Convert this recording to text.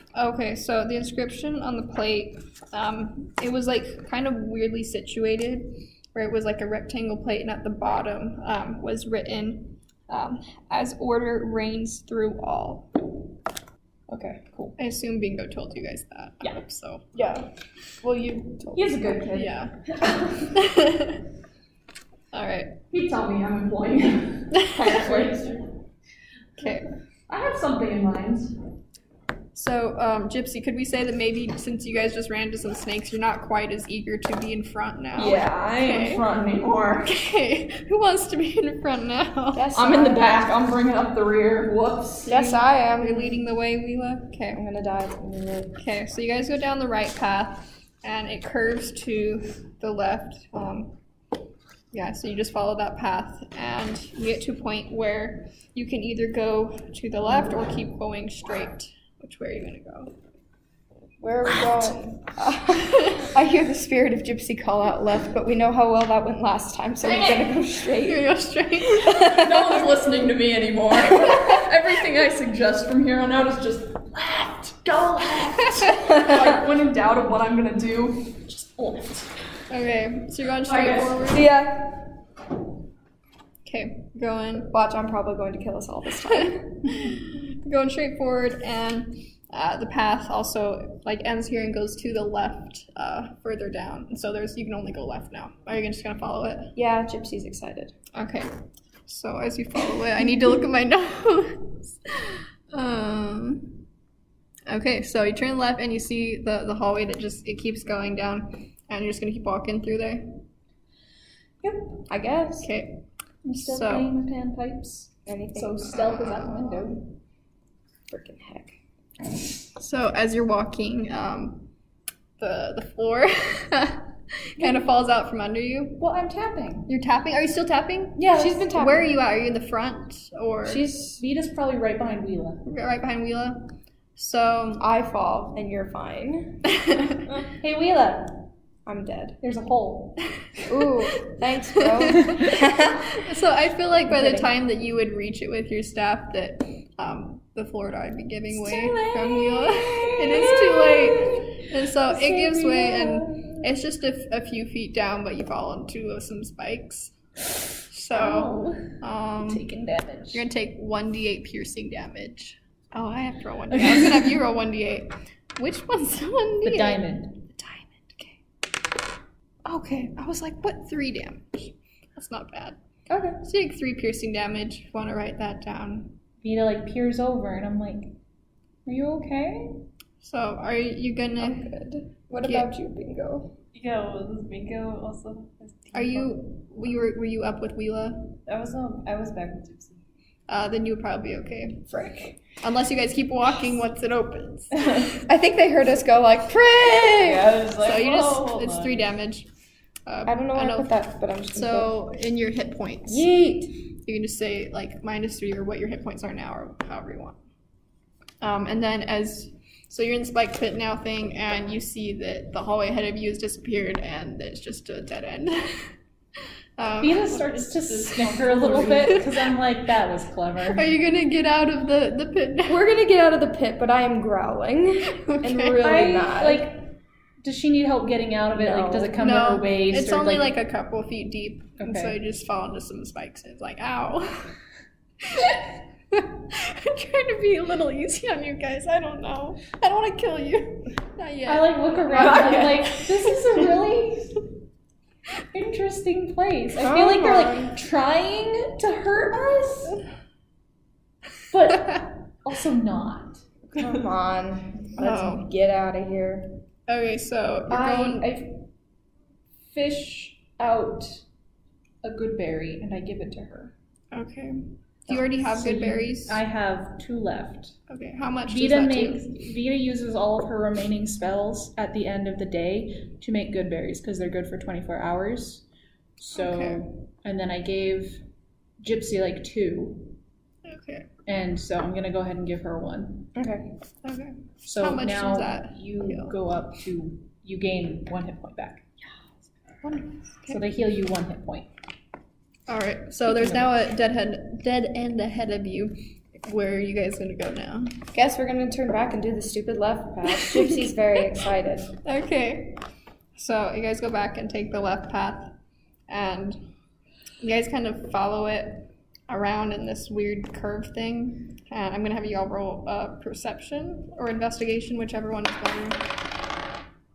Okay, so the inscription on the plate, um, it was like kind of weirdly situated, where it was like a rectangle plate, and at the bottom um, was written, um, "As order reigns through all." Okay, cool. I assume Bingo told you guys that. I Yeah. hope so. Yeah. Well, you told He's a good kid. Yeah. all right. He tell me I'm employing him. Okay. I have something in mind. So, um, Gypsy, could we say that maybe since you guys just ran into some snakes, you're not quite as eager to be in front now? Yeah, I ain't in front anymore. Okay, who wants to be in front now? Yes, I'm in the I- back. I'm bringing up the rear. Whoops. Yes, I am. You're leading the way, Wheela? Okay. I'm gonna die in a minute. Okay, so you guys go down the right path, and it curves to the left. Um, yeah, so you just follow that path, and you get to a point where you can either go to the left or keep going straight. Which way are you going to go? Where are we going? I hear the spirit of Gypsy call out left, but we know how well that went last time, so we're gonna go straight. You're going to go straight. No one's listening to me anymore. Everything I suggest from here on out is just left, go left. like when in doubt of what I'm gonna do, just left. Okay, so you're going straight guess. forward. See ya. Okay, going. Watch, I'm probably going to kill us all this time. going straight forward and uh, the path also like ends here and goes to the left uh, further down and so there's you can only go left now are you just gonna follow it yeah, Gypsy's excited. okay so as you follow it i need to look at my notes um, okay so you turn left and you see the, the hallway that just it keeps going down and you're just gonna keep walking through there Yep, I guess. okay I'm still So- playing my panpipes. Anything. So stealth is out the window. freaking heck. So as you're walking, um, the the floor kind of falls out from under you. Well, I'm tapping. You're tapping. Are you still tapping? Yeah, she's been tapping. Where are you at? Are you in the front or She's. Vita's probably right behind Wheela. right behind Wheela? So I fall, and you're fine. Hey, Wheela, I'm dead. there's a hole. Ooh, thanks, bro. so I feel like by the time that you would reach it with your staff, that um, the Florida would be giving way from Wheela. it is too late, and so it gives way, and it's just a, f- a few feet down, but you fall into uh, some spikes. So um, Taking damage. You're gonna take one d8 piercing damage. Oh, I have to roll one. d8. I was gonna have you roll one d8. Which one's the one The d8? diamond. The diamond. Okay. Okay. I was like, what? Three damage. That's not bad. okay. So you take three piercing damage. If you want to write that down. Vita like peers over, and I'm like, "Are you okay?" So are you gonna? Good. What Yeah. about you, Bingo? Yeah, well, this Bingo also. has Are you? Were you, were you up with Wheela? I was um, I was back with Gypsy. Uh, then you would probably be okay. Frick. Unless you guys keep walking once it opens. I think they heard us go like, pray! I was so you just, it's three damage. Uh, I don't know where I, know. put that, but I'm just gonna go. So in your hit points. Yeet! you can just say like minus three or what your hit points are now or however you want. Um, and then as so you're in the spike pit now thing and you see that the hallway ahead of you has disappeared and it's just a dead end. um, Vita starts to snicker a little bit because I'm like, "That was clever." are you gonna get out of the the pit now? We're gonna get out of the pit, but I am growling. And Okay. really I not. like. Does she need help getting out of it? Like, does it come to her no, waist? it's or, only like, a couple feet deep, and so Okay. you just fall into some spikes and it's like ow. I'm trying to be a little easy on you guys. I don't know. I don't want to kill you. Not yet. I like look around. I'm like, this is a really interesting place. I feel like they're like trying to hurt us, but also not. Come on. Let's Oh. get out of here. Okay, so you're I, going. I fish out a good berry and I give it to her. Okay. Do you already have So good you- berries? I have two left. okay. How much does Vita that makes do? Vita uses all of her remaining spells at the end of the day to make good berries because they're good for 24 hours. So, Okay. and then I gave Gypsy like two, Okay. and so I'm gonna go ahead and give her one. Okay. Okay. So How much now is that? you Heal. go up to you gain one hit point back. Wonderful. So they heal you one hit point. All right. So there's now a dead head, dead end ahead of you. Where are you guys gonna go now? Guess we're gonna turn back and do the stupid left path. Gypsy's very excited. Okay. So you guys go back and take the left path, and you guys kind of follow it around in this weird curve thing. And I'm gonna have you all roll uh, perception or investigation, whichever one is better.